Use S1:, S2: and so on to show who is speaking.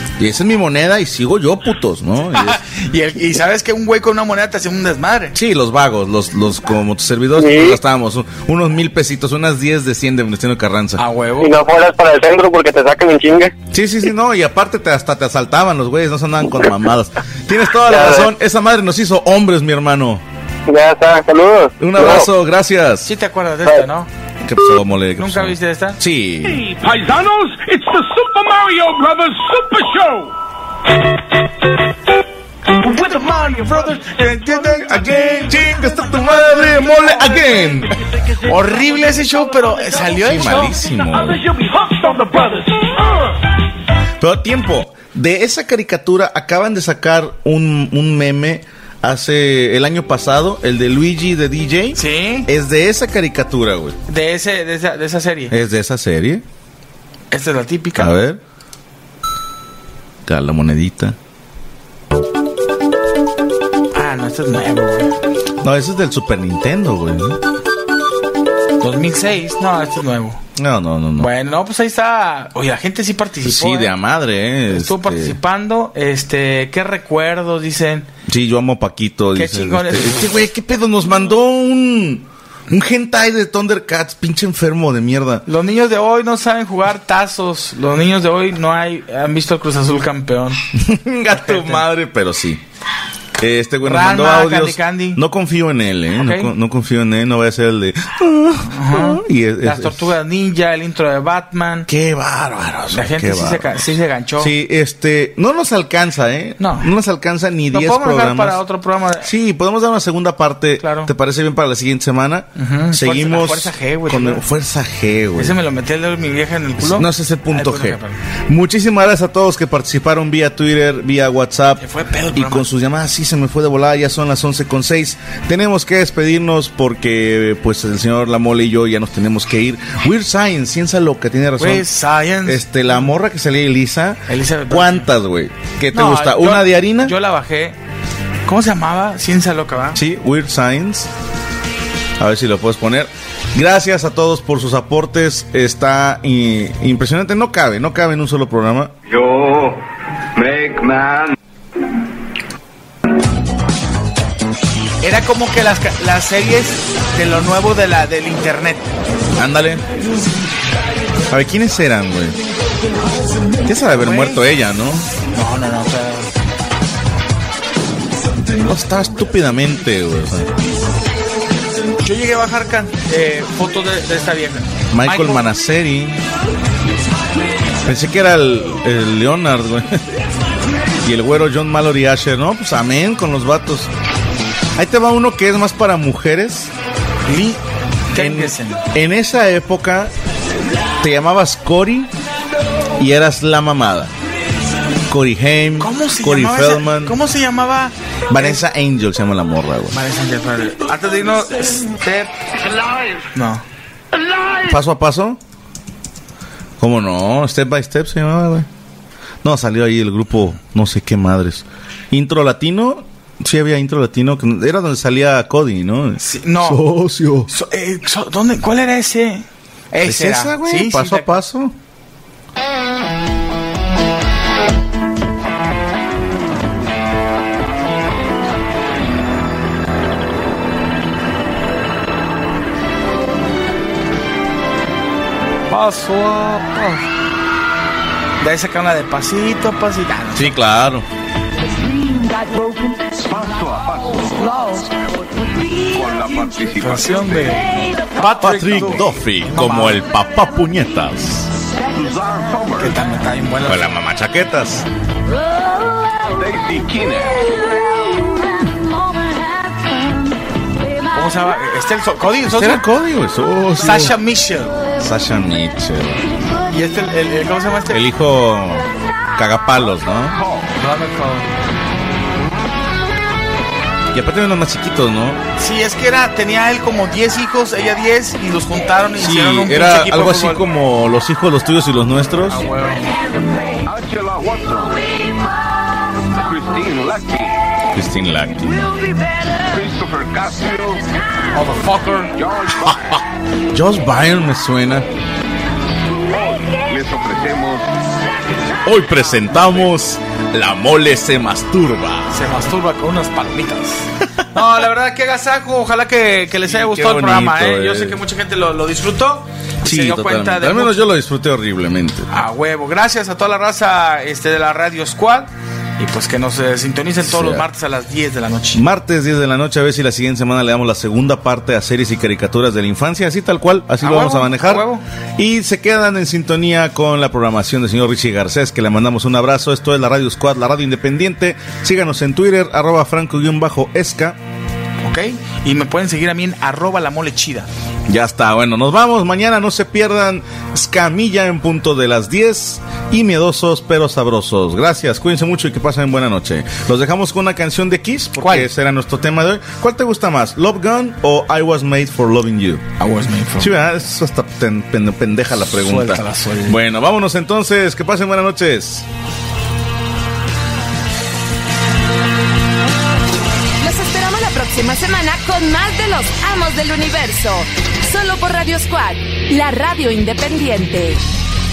S1: Y esa es mi moneda y sigo yo, putos, ¿no? Y es-
S2: Y, el- y sabes que un güey con una moneda te hace un desmadre.
S1: Sí, los vagos, los, los como tus servidores,
S3: Sí.
S1: nosotros gastábamos un- unos mil pesitos, unas diez de cien de Venustiano Carranza.
S2: A huevo.
S3: Y no fueras para el centro porque te sacan en chingue.
S1: Sí, sí, sí, no, y aparte te, hasta te asaltaban los güeyes, no se andaban con mamadas. Tienes toda la
S3: Ya
S1: razón, esa madre nos hizo hombres, mi hermano.
S3: Ya está, saludos.
S1: Un abrazo, gracias.
S2: Sí te acuerdas de esta, ¿no?
S1: ¿Qué pasó, mole? ¿Qué
S2: ¿Nunca
S1: pasó?
S2: viste esta?
S1: Sí.
S4: Hey, paisanos, it's the Super Mario Brothers Super Show.
S2: With the Mario Brothers.
S1: Again, chinga, está tu madre, mole, again.
S2: Horrible ese show, pero
S4: eh,
S2: salió
S1: Sí,
S2: el show.
S1: malísimo.
S4: Others, you'll be hooked on the brothers. Ah.
S1: Pero tiempo, de esa caricatura acaban de sacar un, un meme hace el año pasado, el de Luigi de DJ.
S2: Sí.
S1: Es de esa caricatura, güey.
S2: De, ese, de, esa, de esa serie.
S1: Es de esa serie.
S2: Esta es la típica.
S1: Eh. A ver. Da la monedita.
S2: Ah, no, esto es nuevo, güey.
S1: No, ese es del Super Nintendo, güey.
S2: 2006. No, esto es nuevo.
S1: No, no, no, no.
S2: Bueno, no, pues ahí está. Oye, la gente sí participó.
S1: sí,
S2: ¿eh?
S1: de a madre, eh.
S2: Estuvo
S1: Este,
S2: participando. Este, ¿qué recuerdos dicen?
S1: Sí, yo amo a Paquito.
S2: Qué
S1: dice,
S2: chingón
S1: este,
S2: es.
S1: este güey, ¿qué pedo? Nos mandó un. Un hentai de Thundercats, pinche enfermo de mierda.
S2: Los niños de hoy no saben jugar tazos. Los niños de hoy no hay, han visto el Cruz Azul campeón.
S1: Venga tu madre, pero sí. Eh, Este güey nos
S2: Ranma,
S1: mandó audios.
S2: Candy Candy.
S1: No confío en él, ¿eh? No
S2: Ok.
S1: con- No, confío en él, no vaya a ser el de. "Ah, Y es-
S2: Las
S1: es-
S2: tortugas ninja, el intro de Batman.
S1: Qué bárbaros.
S2: La gente
S1: qué
S2: sí se, ca-
S1: bárbaros.
S2: sí se ganchó.
S1: Sí, este, no nos alcanza, ¿eh?
S2: No.
S1: No nos alcanza ni
S2: Lo
S1: 10
S2: podemos dejar
S1: programas.
S2: para otro programa. de-
S1: Sí, podemos dar una segunda parte.
S2: Claro.
S1: ¿Te parece bien para la siguiente semana?
S2: Ujú.
S1: Seguimos
S2: Fuerza- la Fuerza G,
S1: con
S2: güey, también.
S1: el- Fuerza G, güey.
S2: Ese me lo metí el dedo de mi vieja en el culo.
S1: No ese es el punto
S2: Ah,
S1: G.
S2: perdón.
S1: Muchísimas gracias a todos que participaron vía Twitter, vía WhatsApp.
S2: Se fue
S1: y
S2: pedo el programa.
S1: con sus llamadas, sí, se me fue de volada, ya son las 11 con seis. Tenemos que despedirnos porque, pues, el señor La Mole y yo ya nos tenemos que ir. Weird Science, ciencia loca, tiene razón.
S2: Güey, Science.
S1: Pues Este, la morra que salía Elisa.
S2: Elizabeth
S1: ¿Cuántas, güey? ¿Qué te
S2: No,
S1: gusta?
S2: yo-
S1: ¿Una de harina?
S2: Yo la bajé. ¿Cómo se llamaba? Ciencia loca, ¿va?
S1: Sí, Weird Science. A ver si lo puedes poner. Gracias a todos por sus aportes. Está eh, impresionante. No cabe, no cabe en un solo programa.
S5: Yo, McMahon.
S2: Era como que las, ca- las series de lo nuevo de la, del internet.
S1: Ándale. A ver, ¿quiénes eran, güey? Ya se ha de haber muerto ella, ¿no?
S2: No, no, no. o sea,
S1: No, estaba estúpidamente, güey. o sea.
S2: yo llegué a bajar can- eh, fotos de, de esta vieja.
S1: Michael, Manaceri. Pensé que era el, el Leonard, güey. Y el güero John Mallory Asher, ¿no? Pues amén con los vatos. Ahí te va uno que es más para mujeres. Lee en, en esa época te llamabas Cory y eras la mamada. Cory Haim,
S2: ¿Cómo se
S1: Cory
S2: llamaba esa-
S1: Feldman.
S2: ¿Cómo se llamaba?
S1: Vanessa Angel se llama la morra, güey.
S2: Vanessa Angel, espérale. Antes de irnos, Step.
S1: No. ¿Paso a paso? ¿Cómo no? Step by step se llamaba, güey. No, salió ahí el grupo, no sé qué madres. Intro latino, sí había intro latino, que era donde salía Cody, ¿no?
S2: no.
S1: Socio.
S2: So- eh, so- ¿dónde, ¿Cuál era ese?
S1: ¿Es
S2: era.
S1: esa, güey?
S2: Sí, sí,
S1: paso
S2: de-
S1: a paso.
S2: Paso a paso. De ahí sacaron la de pasito a pasito. Ah, no.
S1: Sí, claro.
S6: Con la participación de
S1: Patrick Duffy, como el papá puñetas.
S2: Que también está bien buena.
S1: Con la mamá chaquetas.
S6: Daisy Kinner.
S2: ¿Cómo se llama? Este el so- Cody, el
S1: Este
S2: socio.
S1: era Cody, güey. socio.
S2: Sasha Mitchell.
S1: Sasha Mitchell.
S2: Y este, el, el- el- ¿cómo se llama este?
S1: El hijo cagapalos, ¿no?
S2: Ronald Cole.
S1: Y aparte eran los más chiquitos, ¿no?
S2: Sí, es que era, tenía él como 10 hijos, ella 10, y los juntaron y
S1: Sí,
S2: hicieron un pinche
S1: era
S2: equipo
S1: algo
S2: de
S1: así
S2: fútbol.
S1: como los hijos, los tuyos y los nuestros.
S2: Ah, huevo.
S6: Christine Lucky.
S1: Christine Lacti.
S6: Christopher Casio.
S2: Motherfucker.
S6: George Byrne.
S1: Josh Byron me suena.
S6: Les ofrecemos
S1: Hoy presentamos La Mole se masturba.
S2: Se masturba con unas palomitas. No, la verdad, qué agasajo. Ojalá que, que les haya gustado
S1: qué
S2: el programa,
S1: bonito,
S2: ¿eh? Yo
S1: eh.
S2: sé que mucha gente lo, lo disfrutó. y se
S1: Sí,
S2: dio cuenta
S1: totalmente.
S2: de
S1: Al menos
S2: mucho-
S1: yo lo disfruté horriblemente.
S2: A huevo. Gracias a toda la raza este, de la Radio Squad. Y pues que nos eh, sintonicen todos
S1: Sí.
S2: los martes a las 10 de la noche.
S1: Martes 10 de la noche, a ver si la siguiente semana le damos la segunda parte a series y caricaturas de la infancia, así tal cual, así
S2: A
S1: lo vamos
S2: huevo,
S1: a manejar.
S2: a huevo.
S1: Y se quedan en sintonía con la programación del señor Richie Garcés, que le mandamos un abrazo. Esto es la Radio Squad, la radio independiente. Síganos en Twitter, arroba franco-esca.
S2: ¿Ok? Y me pueden seguir a mí en arroba la mole chida.
S1: Ya está, bueno, nos vamos. Mañana no se pierdan Scamilla en punto de las 10 y Miedosos pero Sabrosos. Gracias, cuídense mucho y que pasen buena noche. Los dejamos con una canción de Kiss porque ese era nuestro tema de hoy. ¿Cuál te gusta más, Love Gun o I Was Made for Loving You?
S2: I was made for-
S1: Sí, ¿verdad? Ah, es hasta ten- pen- pendeja la pregunta.
S2: Suéltala, suéltala.
S1: Bueno, vámonos entonces, que pasen buenas noches.
S7: Los esperamos la próxima semana con más de los amos del universo. Solo por Radio Squad, la radio independiente.